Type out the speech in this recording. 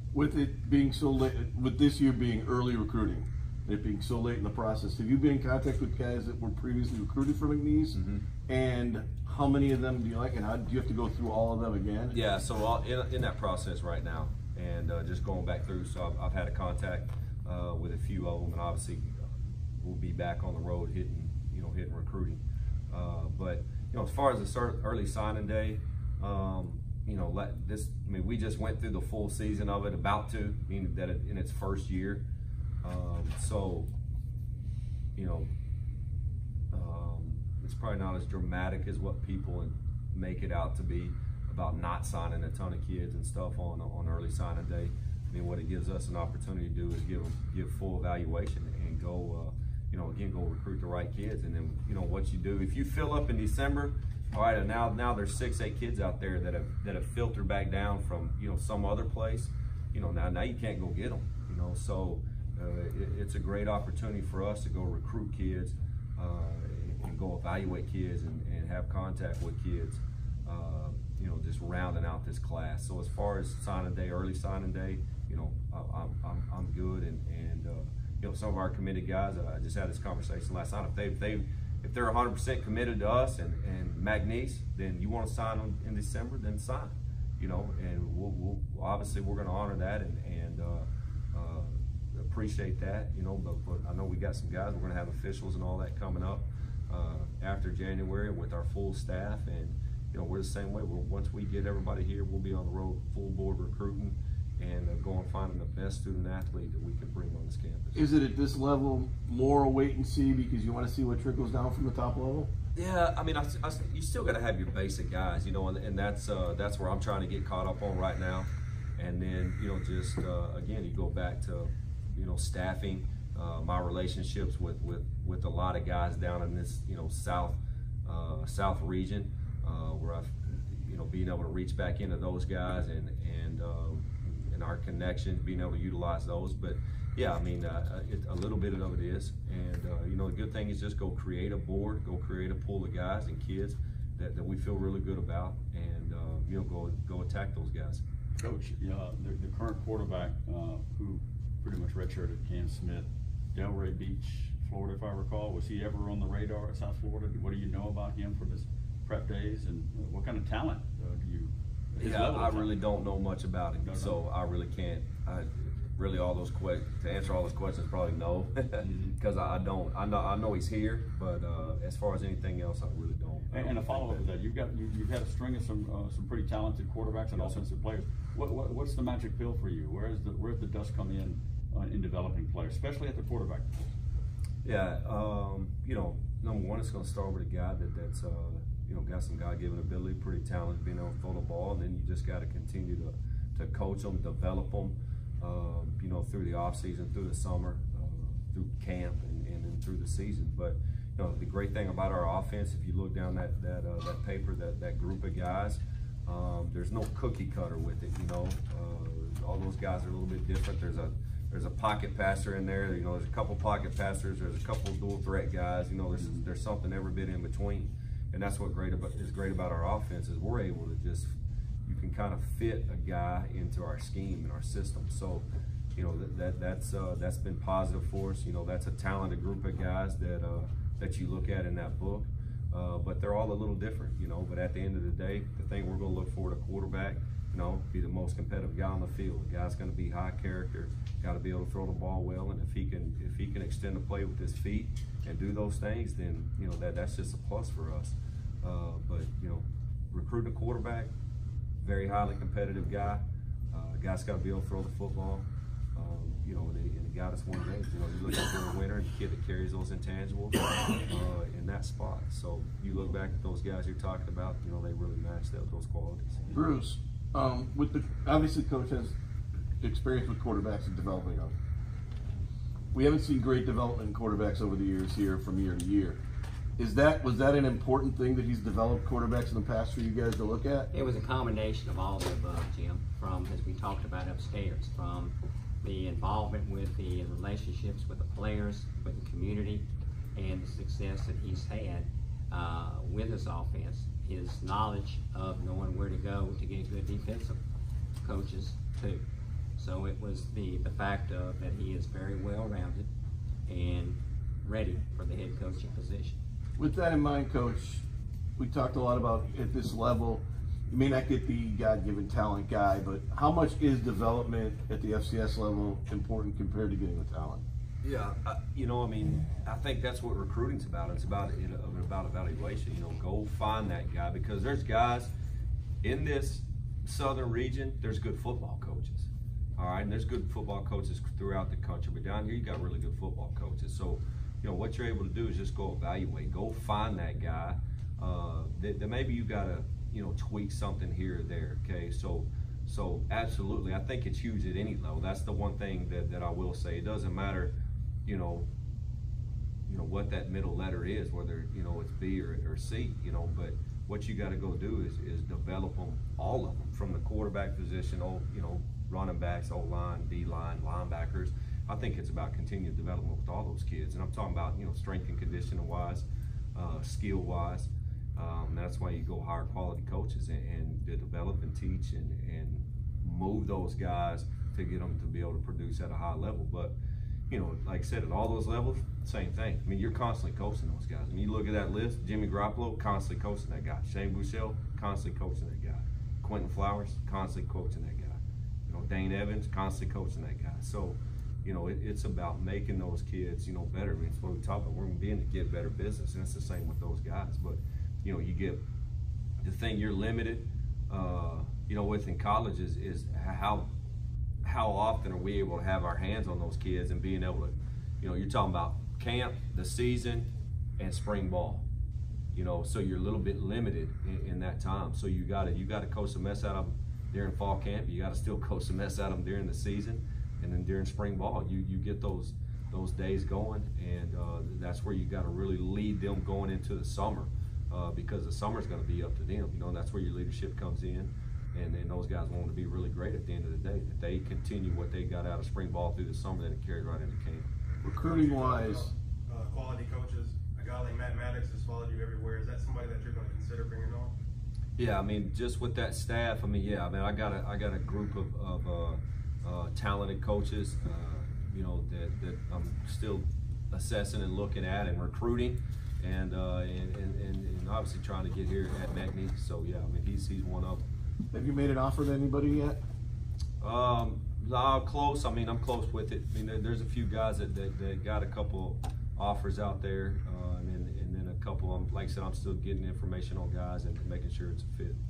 With it being so late, with this year being early recruiting, it being so late in the process, have you been in contact with guys that were previously recruited for McNeese? Mm-hmm. And how many of them do you like, and how do you have to go through all of them again? Yeah, so I'll, in, in that process right now, and uh, just going back through. So I've, I've had a contact uh, with a few of them, and obviously we'll be back on the road hitting, you know, hitting recruiting. Uh, but you know, as far as the early signing day, um, you know, let this. I mean, we just went through the full season of it, about to, meaning that it, in its first year. Um, so, you know, it's probably not as dramatic as what people make it out to be about not signing a ton of kids and stuff on on early signing day. I mean, what it gives us an opportunity to do is give give full evaluation and go, uh, you know, again, go recruit the right kids. And then, you know, what you do if you fill up in December, all right, now now there's six, eight kids out there that have that have filtered back down from you know some other place. You know, now now you can't go get them. You know, so uh, it, it's a great opportunity for us to go recruit kids uh, go evaluate kids and, and have contact with kids. Uh, you know, just rounding out this class. So as far as signing day, early signing day, you know, I, I'm, I'm, I'm good. And, and uh, you know, some of our committed guys, I just had this conversation last night. If they, if they, if they're 100% committed to us and, and then you want to sign them in December, then sign. You know, and we'll, we'll obviously we're going to honor that and, and uh, uh, appreciate that. You know, but, but I know we got some guys. We're going to have officials and all that coming up uh, after January with our full staff and you know, we're the same way. We're, once we get everybody here, we'll be on the road full board recruiting and uh, going finding the best student athlete that we can bring on this campus. Is it at this level more a wait and see because you want to see what trickles down from the top level? Yeah, I mean, I, I, you still got to have your basic guys, you know, and, and that's uh, that's where I'm trying to get caught up on right now. And then, you know, just uh, again, you go back to, you know, staffing, uh, my relationships with, with with a lot of guys down in this, you know, south uh, south region uh, where I've, you know, being able to reach back into those guys and and um, and our connections, being able to utilize those. But yeah, I mean, uh, it, a little bit of it is, and uh, you know, the good thing is just go create a board, go create a pool of guys and kids that, that we feel really good about, and uh, you know, go go attack those guys. Coach, uh, the, the current quarterback, uh, who pretty much redshirted Cam Smith, Delray Beach, Florida, if I recall, was he ever on the radar at South Florida? What do you know about him from his prep days, and what kind of talent uh, do you? Yeah, I really don't know much about him, know. so I really can't. I really all those questions to answer all those questions probably no, because I, I don't. I know I know he's here, but uh, as far as anything else, I really don't. I And, don't and a follow up to that, you've got you, you've had a string of some uh, some pretty talented quarterbacks and Yes, sir. offensive players. What, what what's the magic pill for you? Where is the where's the dust come in uh, in developing players, especially at the quarterback? position? Yeah, um, you know, number one, it's going to start with a guy that that's uh, you know got some God-given ability, pretty talented, being able to throw the ball, and then you just got to continue to to coach them, develop them, um, you know, through the off season, through the summer, uh, through camp, and, and then through the season. But you know, the great thing about our offense, if you look down that that uh, that paper, that that group of guys, um, there's no cookie cutter with it. You know, uh, all those guys are a little bit different. There's a there's a pocket passer in there. You know, there's a couple pocket passers. There's a couple dual threat guys. You know, there's there's something every bit in between, and that's what great about is great about our offense is we're able to just you can kind of fit a guy into our scheme and our system. So, you know that, that that's uh, that's been positive for us. You know, that's a talented group of guys that uh, that you look at in that book. Uh, but they're all a little different, you know. But at the end of the day, the thing we're going to look for at a quarterback, you know, be the most competitive guy on the field. The guy's going to be high character, got to be able to throw the ball well, and if he can, if he can extend the play with his feet and do those things, then you know that that's just a plus for us. Uh, but you know, recruiting a quarterback, very highly competitive guy. Uh, guy's got to be able to throw the football. Um, you know, and and a guy that's won games. You know, you're looking for a winner, and a kid that carries those intangibles uh, in that spot. So you look back at those guys you're talking about. You know, they really match those qualities. Bruce, um, with the obviously coach has experience with quarterbacks and developing them. We haven't seen great development in quarterbacks over the years here from year to year. Is that was that an important thing that he's developed quarterbacks in the past for you guys to look at? It was a combination of all of the above, Jim, from, as we talked about upstairs, from the involvement with the relationships with the players, with the community, and the success that he's had uh, with his offense, his knowledge of knowing where to go to get good defensive coaches too. So it was the, the fact of that he is very well rounded and ready for the head coaching position. With that in mind, coach, we talked a lot about at this level, you may not get the God given talent guy, but how much is development at the FCS level important compared to getting the talent? Yeah, I, you know, I mean, I think that's what recruiting's about. It's about it, about evaluation. You know, go find that guy because there's guys in this southern region. There's good football coaches. All right, and there's good football coaches throughout the country, but down here you got really good football coaches. So, you know, what you're able to do is just go evaluate, go find that guy. Uh, that, that maybe you got to, you know, tweak something here or there. Okay, so. So absolutely, I think it's huge at any level. That's the one thing that, that I will say. It doesn't matter you know, you know what that middle letter is, whether you know it's B or, or C, you know. But what you got to go do is is develop them, all of them, from the quarterback position, all you know, running backs, O line, D line, linebackers. I think it's about continued development with all those kids, and I'm talking about you know strength and conditioning wise, uh, skill wise. Um, that's why you go hire quality coaches and, and develop and teach and, and move those guys to get them to be able to produce at a high level. But you know, like I said, at all those levels, same thing. I mean, you're constantly coaching those guys. Mean, you look at that list, Jimmy Garoppolo, constantly coaching that guy. Shane Buechele, constantly coaching that guy. Quinton Flowers, constantly coaching that guy. You know, Dane Evans, constantly coaching that guy. So, you know, it, it's about making those kids, you know, better. I mean, it's what we talk about. We're going to be to get better business, and it's the same with those guys. But, you know, you get the thing you're limited, uh, you know, with in college is, is how how often are we able to have our hands on those kids and being able to, you know, you're talking about camp, the season, and spring ball. You know, so you're a little bit limited in, in that time. So you got to you got to coach the mess out of them during fall camp. You got to still coach the mess out of them during the season, and then during spring ball, you you get those those days going, and uh, that's where you got to really lead them going into the summer, uh, because the summer is going to be up to them. You know, and that's where your leadership comes in and then those guys want to be really great at the end of the day. That they continue what they got out of spring ball through the summer, that it carried right into camp. Recruiting wise, uh, quality coaches, a guy like Matt Mattox has followed you everywhere. Is that somebody that you're going to consider bringing on? Yeah, I mean, just with that staff, I mean, yeah, I mean, I got a, I got a group of, of uh, uh, talented coaches, uh, you know, that, that I'm still assessing and looking at and recruiting, and, uh, and, and, and obviously trying to get here at McNeese. So yeah, I mean, he's he's one of them. Have you made an offer to anybody yet? Um, nah, close. I mean, I'm close with it. I mean, there, there's a few guys that, that, that got a couple offers out there, uh, and then and then a couple. I'm like I said, I'm still getting information on guys and making sure it's a fit.